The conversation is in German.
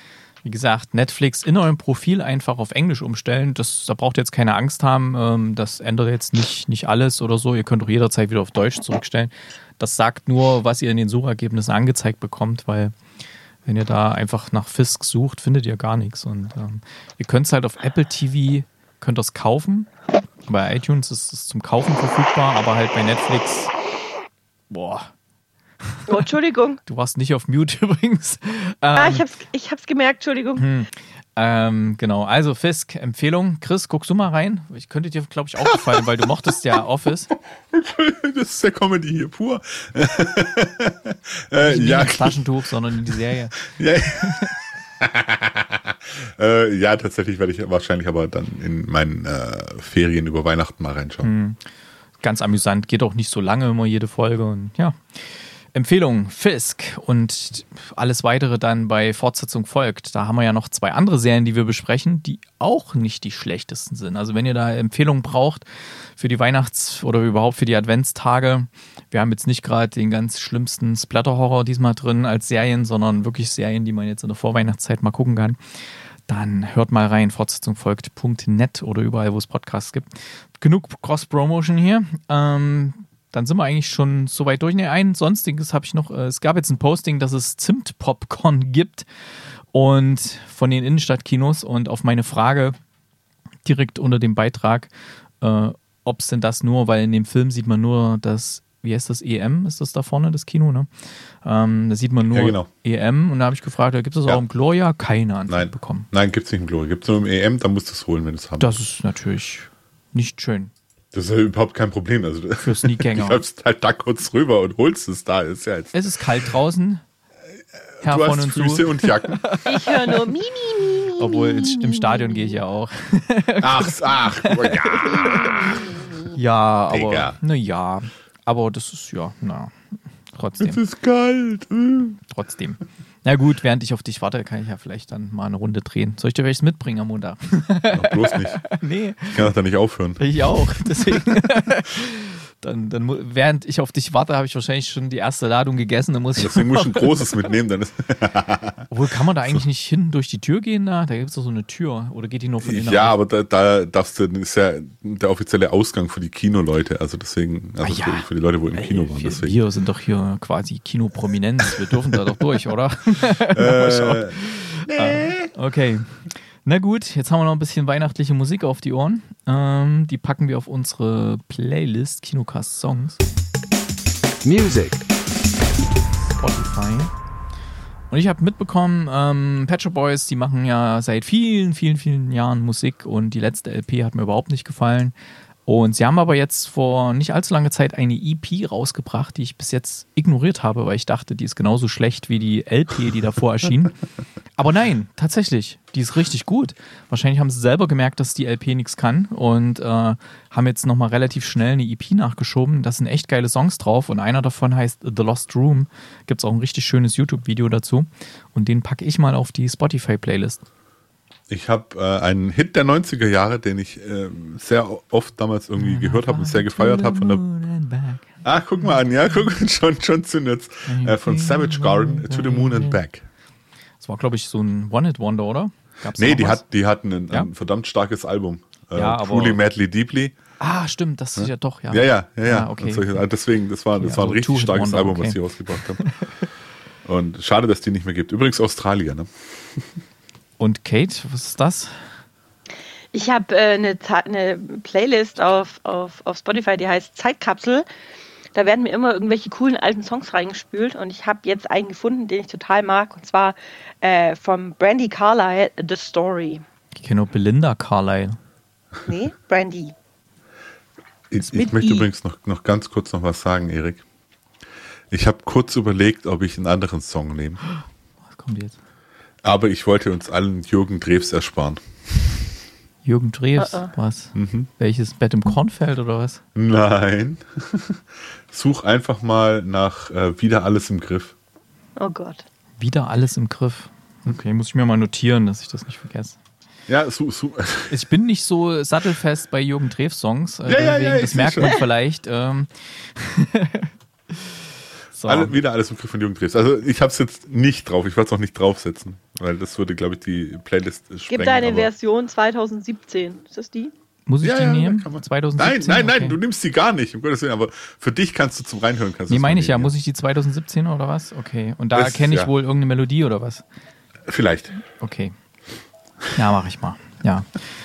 Wie gesagt, Netflix in eurem Profil einfach auf Englisch umstellen. Das, da braucht ihr jetzt keine Angst haben. Ähm, das ändert jetzt nicht, nicht alles oder so. Ihr könnt auch jederzeit wieder auf Deutsch zurückstellen. Das sagt nur, was ihr in den Suchergebnissen angezeigt bekommt, weil wenn ihr da einfach nach Fisk sucht, findet ihr gar nichts. Und ähm, ihr könnt es halt auf Apple TV, könnt das kaufen. Bei iTunes ist es zum Kaufen verfügbar, aber halt bei Netflix, boah. Oh, Entschuldigung. Du warst nicht auf Mute übrigens. ah, ich ähm, hab's, ich hab's gemerkt, Entschuldigung. Hm. Ähm, genau, also Fisk, Empfehlung. Chris, guckst du mal rein? Ich könnte dir, glaube ich, auch gefallen, weil du mochtest ja Office. Das ist der Comedy hier pur. äh, nicht ja. Nicht Taschentuch, sondern in die Serie. ja, äh, ja, tatsächlich werde ich wahrscheinlich aber dann in meinen äh, Ferien über Weihnachten mal reinschauen. Hm. Ganz amüsant, geht auch nicht so lange immer jede Folge und ja. Empfehlung Fisk und alles weitere dann bei Fortsetzung folgt. Da haben wir ja noch zwei andere Serien, die wir besprechen, die auch nicht die schlechtesten sind. Also wenn ihr da Empfehlungen braucht für die Weihnachts- oder überhaupt für die Adventstage, wir haben jetzt nicht gerade den ganz schlimmsten Splatter-Horror diesmal drin als Serien, sondern wirklich Serien, die man jetzt in der Vorweihnachtszeit mal gucken kann. Dann hört mal rein, Fortsetzung folgt.net oder überall, wo es Podcasts gibt. Genug Cross-Promotion hier. Ähm, dann sind wir eigentlich schon so weit durch. Ne, ein sonstiges habe ich noch. Äh, es gab jetzt ein Posting, dass es Zimt-Popcorn gibt und von den Innenstadtkinos und auf meine Frage direkt unter dem Beitrag, äh, ob es denn das nur, weil in dem Film sieht man nur das, wie heißt das, EM, ist das da vorne, das Kino, ne? Ähm, da sieht man nur ja, genau. EM und da habe ich gefragt, gibt es das ja. auch im Gloria? Keine Antwort Nein. bekommen. Nein, gibt es nicht im Gloria. Gibt es nur im EM, dann musst du es holen, wenn du es haben Das ist natürlich nicht schön. Das ist ja überhaupt kein Problem. Also, Für Sneakgänger. Du läufst halt da kurz rüber und holst es da. Ist ja jetzt es ist kalt draußen. Herr du hast Füße zu. und Jacken. Ich höre nur mi, mi, mi, Obwohl im Stadion gehe ich ja auch. Ach, ach, oh ja. Ja, aber naja. Aber das ist ja, na, trotzdem. Es ist kalt. Trotzdem. Na gut, während ich auf dich warte, kann ich ja vielleicht dann mal eine Runde drehen. Soll ich dir welches mitbringen am Montag? Ach, bloß nicht. nee. Ich kann doch da nicht aufhören. Ich auch, deswegen. Dann, dann, während ich auf dich warte, habe ich wahrscheinlich schon die erste Ladung gegessen. Dann muss ich Deswegen muss ich ein großes mitnehmen. Dann ist Obwohl, kann man da eigentlich nicht hin durch die Tür gehen da? Da gibt es doch so eine Tür. Oder geht die nur von innen? Ja, aber da, da darfst du, das ist ja der offizielle Ausgang für die Kinoleute. Also deswegen, also ah, ja. für, für, die Leute, wo im Kino waren. Wir, deswegen. wir sind doch hier quasi Kinoprominenz. Wir dürfen da doch durch, oder? äh, nee. Ah, okay. Na gut, jetzt haben wir noch ein bisschen weihnachtliche Musik auf die Ohren. Ähm, die packen wir auf unsere Playlist Kinocast Songs. Music. Spotify. Und ich habe mitbekommen, ähm, Patcher Boys, die machen ja seit vielen, vielen, vielen Jahren Musik und die letzte LP hat mir überhaupt nicht gefallen. Und sie haben aber jetzt vor nicht allzu langer Zeit eine EP rausgebracht, die ich bis jetzt ignoriert habe, weil ich dachte, die ist genauso schlecht wie die LP, die davor erschien. aber nein, tatsächlich, die ist richtig gut. Wahrscheinlich haben sie selber gemerkt, dass die LP nichts kann und äh, haben jetzt nochmal relativ schnell eine EP nachgeschoben. Da sind echt geile Songs drauf und einer davon heißt The Lost Room. Gibt es auch ein richtig schönes YouTube-Video dazu und den packe ich mal auf die Spotify-Playlist. Ich habe äh, einen Hit der 90er Jahre, den ich äh, sehr oft damals irgendwie gehört habe und sehr gefeiert habe. Ach, guck mal an, ja, guck, schon, schon zündet äh, Von Savage Garden to the Moon and Back. Das war, glaube ich, so ein One-Hit-Wonder, oder? Gab's nee, die, hat, die hatten ein, ja? ein verdammt starkes Album. Äh, ja, Truly, Madly, Deeply. Ah, stimmt, das ist ja, doch, ja. Ja, ja, ja, ja. Ah, okay. Also deswegen, das war, das war ein richtig starkes Album, okay. was sie ausgebracht haben. Und schade, dass die nicht mehr gibt. Übrigens Australier, ne? Und Kate, was ist das? Ich habe äh, eine, eine, Playlist auf, auf, auf Spotify, die heißt Zeitkapsel. Da werden mir immer irgendwelche coolen alten Songs reingespült und ich habe jetzt einen gefunden, den ich total mag, und zwar äh, vom Brandy Carlyle, The Story. Ich kenne auch Belinda Carlyle. Nee, Brandy. Ich, ich möchte I. übrigens noch, noch ganz kurz noch was sagen, Erik. Ich habe kurz überlegt, ob ich einen anderen Song nehme. Was kommt jetzt? Aber ich wollte uns allen Jürgen Drews ersparen. Jürgen Drews, uh -uh. was? Mhm. Welches Bett im Kornfeld oder was? Nein. Such einfach mal nach äh, Wieder alles im Griff. Oh Gott. Wieder alles im Griff. Okay, muss ich mir mal notieren, dass ich das nicht vergesse. Ja, su, su. Ich bin nicht so sattelfest bei Jürgen Drews Songs. Äh, ja, ja, ja, das merkt man vielleicht. Ähm. So. Alle, wieder alles im Griff von Jürgen Drews. Also ich habe es jetzt nicht drauf, ich werde es auch nicht draufsetzen, weil das würde, glaube ich, die Playlist sprengen. Gibt eine Version 2017, ist das die? Muss ich ja, die ja, nehmen? 2017? Nein, nein, nein, okay. du nimmst sie gar nicht, um Gottes Willen, aber für dich kannst du zum Reinhören. Kannst nee, meine ich ja, muss ich die 2017 oder was? Okay, und da erkenne ich ja. wohl irgendeine Melodie oder was? Vielleicht. Okay. Ja, mache ich mal. Ja.